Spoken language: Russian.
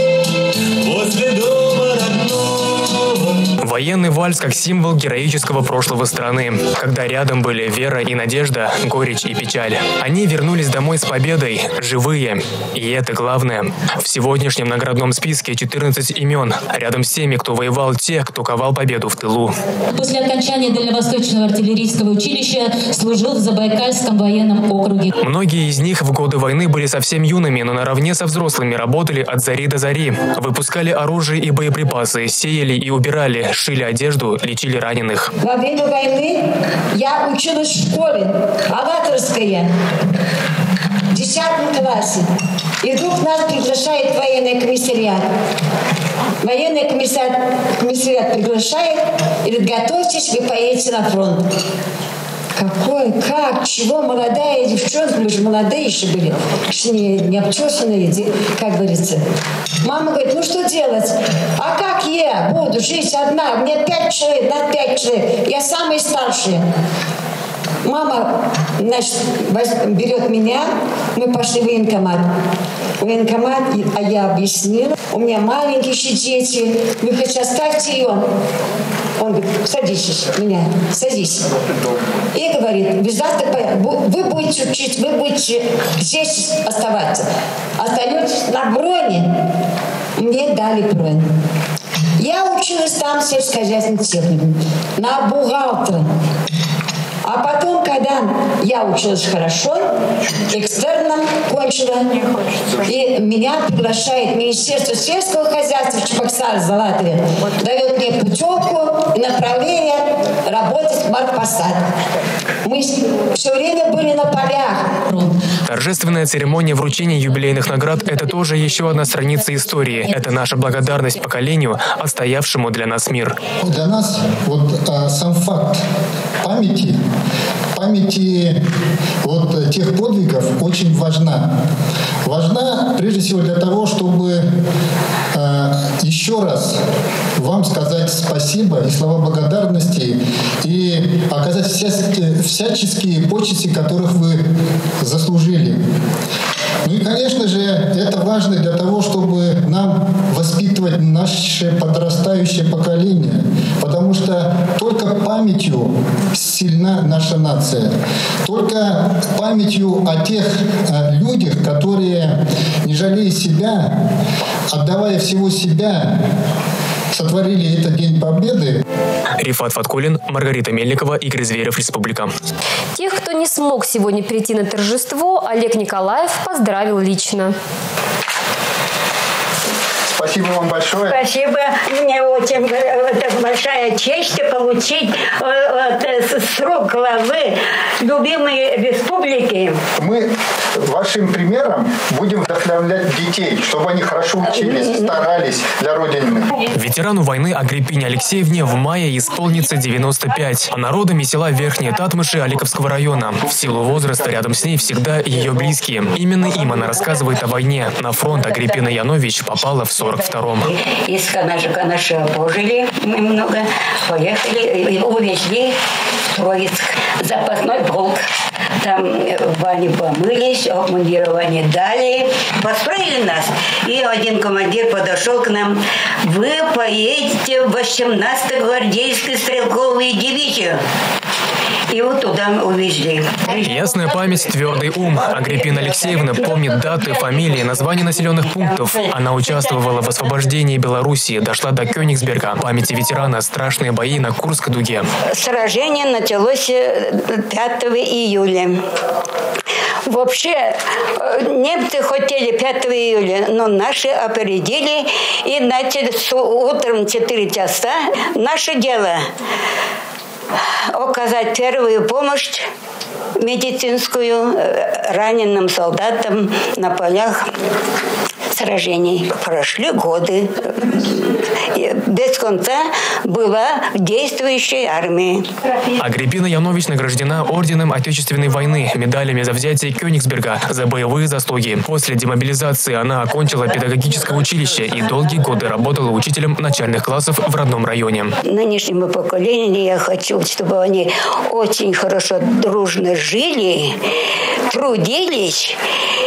Военный вальс как символ героического прошлого страны, когда рядом были вера и надежда, горечь и печаль. Они вернулись домой с победой, живые. И это главное. В сегодняшнем наградном списке 14 имен. Рядом с теми, кто воевал, те, кто ковал победу в тылу. После окончания Дальневосточного артиллерийского училища служил в Забайкальском военном округе. Многие из них в годы войны были совсем юными, но наравне со взрослыми работали от зари до зари. Выпускали оружие и боеприпасы, сеяли и убирали, шили одежду, лечили раненых. Во время войны я училась в школе, Алаторская, в 10 классе. И вдруг нас приглашает военный комиссариат. Военный комиссариат, комиссариат приглашает и говорит, готовьтесь, вы поедете на фронт. Какой, как, чего, молодая девчонка, мы же молодые еще были, не, не обчесанные, как говорится. Мама говорит, ну что делать? А как я буду жить одна? У меня пять человек, на пять человек. Я самый старший. Мама, значит, берет меня, мы пошли в военкомат. Военкомат, а я объяснила, у меня маленькие еще дети, вы хоть оставьте ее. Он говорит, садись меня, садись. И говорит, без завтра вы будете учить, вы будете здесь оставаться. Остаетесь на броне. Мне дали бронь. Я училась там в сельскохозяйственном техникуме, на бухгалтера. А потом, когда я училась хорошо, экстерном кончила, и меня приглашает Министерство сельского хозяйства Чебоксар за Латвию, дает мне путевку и направление работать в Марпасад. Мы все время были на полях. Торжественная церемония вручения юбилейных наград – это тоже еще одна страница истории. Это наша благодарность поколению, отстоявшему для нас мир. Для нас вот а, сам факт памяти памяти вот тех подвигов очень важна. Важна прежде всего для того, чтобы э, еще раз вам сказать спасибо и слова благодарности всяческие почести, которых вы заслужили. Ну и, конечно же, это важно для того, чтобы нам воспитывать наше подрастающее поколение, потому что только памятью сильна наша нация, только памятью о тех э, людях, которые, не жалея себя, отдавая всего себя, сотворили этот День Победы. Рифат Фаткулин, Маргарита Мельникова, Игорь Зверев, Республика. Тех, кто не смог сегодня прийти на торжество, Олег Николаев поздравил лично. Спасибо вам большое. Спасибо. Мне очень это большая честь получить э, э, с рук главы любимой республики. Мы вашим примером будем вдохновлять детей, чтобы они хорошо учились, старались для Родины. Ветерану войны Агриппине Алексеевне в мае исполнится 95. Она родом из села Верхние Татмыши Аликовского района. В силу возраста рядом с ней всегда ее близкие. Именно им она рассказывает о войне. На фронт Агриппина Янович попала в 42-м. Из Канажика нашего пожили мы много, поехали, и увезли в Троицк. Запасной полк. Там в бане помылись, обмундирование дали. Построили нас. И один командир подошел к нам. Вы поедете в 18-й гвардейской стрелковую дивизию. И вот туда мы увезли. Ясная память, твердый ум. Агриппина Алексеевна помнит даты, фамилии, названия населенных пунктов. Она участвовала в освобождении Белоруссии, дошла до Кёнигсберга. Памяти ветерана страшные бои на Курской дуге. Сражение началось 5 э, июля. Вообще, э, немцы хотели 5 июля, но наши опередили и начали с утром 4 часа. Наше дело оказать первую помощь медицинскую э, раненым солдатам на полях сражений. Прошли годы. Без конца была действующая армия. Агриппина Янович награждена орденом Отечественной войны, медалями за взятие Кёнигсберга, за боевые заслуги. После демобилизации она окончила педагогическое училище и долгие годы работала учителем начальных классов в родном районе. Нынешнему поколению я хочу, чтобы они очень хорошо, дружно жили, трудились